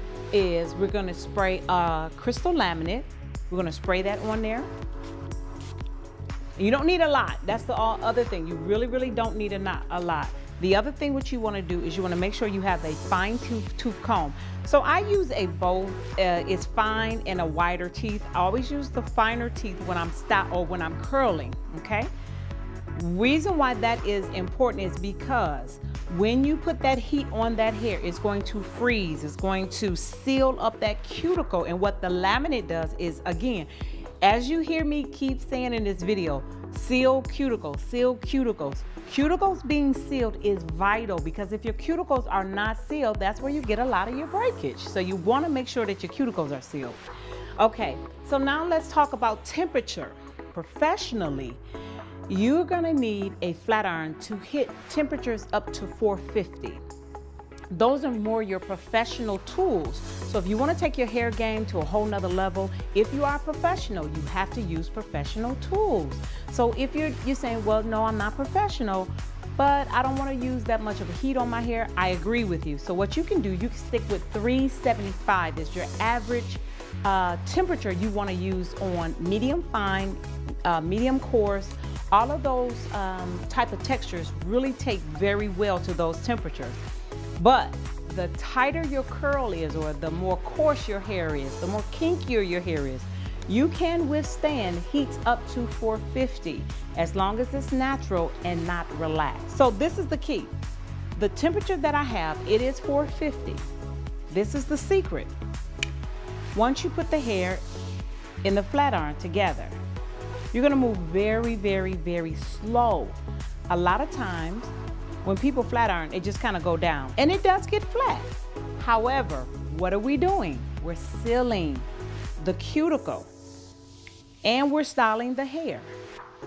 is we're gonna spray uh, crystal laminate. We're gonna spray that on there. You don't need a lot. That's the all other thing. You really, really don't need a, not, a lot. The other thing what you want to do is you want to make sure you have a fine tooth tooth comb. So I use a both. Uh, it's fine and a wider teeth. I always use the finer teeth when I'm stop or when I'm curling. Okay. Reason why that is important is because when you put that heat on that hair, it's going to freeze. It's going to seal up that cuticle. And what the laminate does is, again, as you hear me keep saying in this video, seal cuticles, seal cuticles. Cuticles being sealed is vital because if your cuticles are not sealed, that's where you get a lot of your breakage. So you want to make sure that your cuticles are sealed. Okay, so now let's talk about temperature professionally you're gonna need a flat iron to hit temperatures up to 450. Those are more your professional tools. So if you wanna take your hair game to a whole nother level, if you are professional, you have to use professional tools. So if you're, you're saying, well, no, I'm not professional, but I don't want to use that much of a heat on my hair. I agree with you. So what you can do, you can stick with 375 is your average uh, temperature you want to use on medium fine, uh, medium coarse, all of those um, type of textures really take very well to those temperatures. But the tighter your curl is or the more coarse your hair is, the more kinkier your hair is, you can withstand heats up to 450 as long as it's natural and not relaxed. So this is the key. The temperature that I have, it is 450. This is the secret. Once you put the hair in the flat iron together, you're gonna move very, very, very slow. A lot of times, when people flat iron, it just kind of go down. And it does get flat. However, what are we doing? We're sealing the cuticle and we're styling the hair.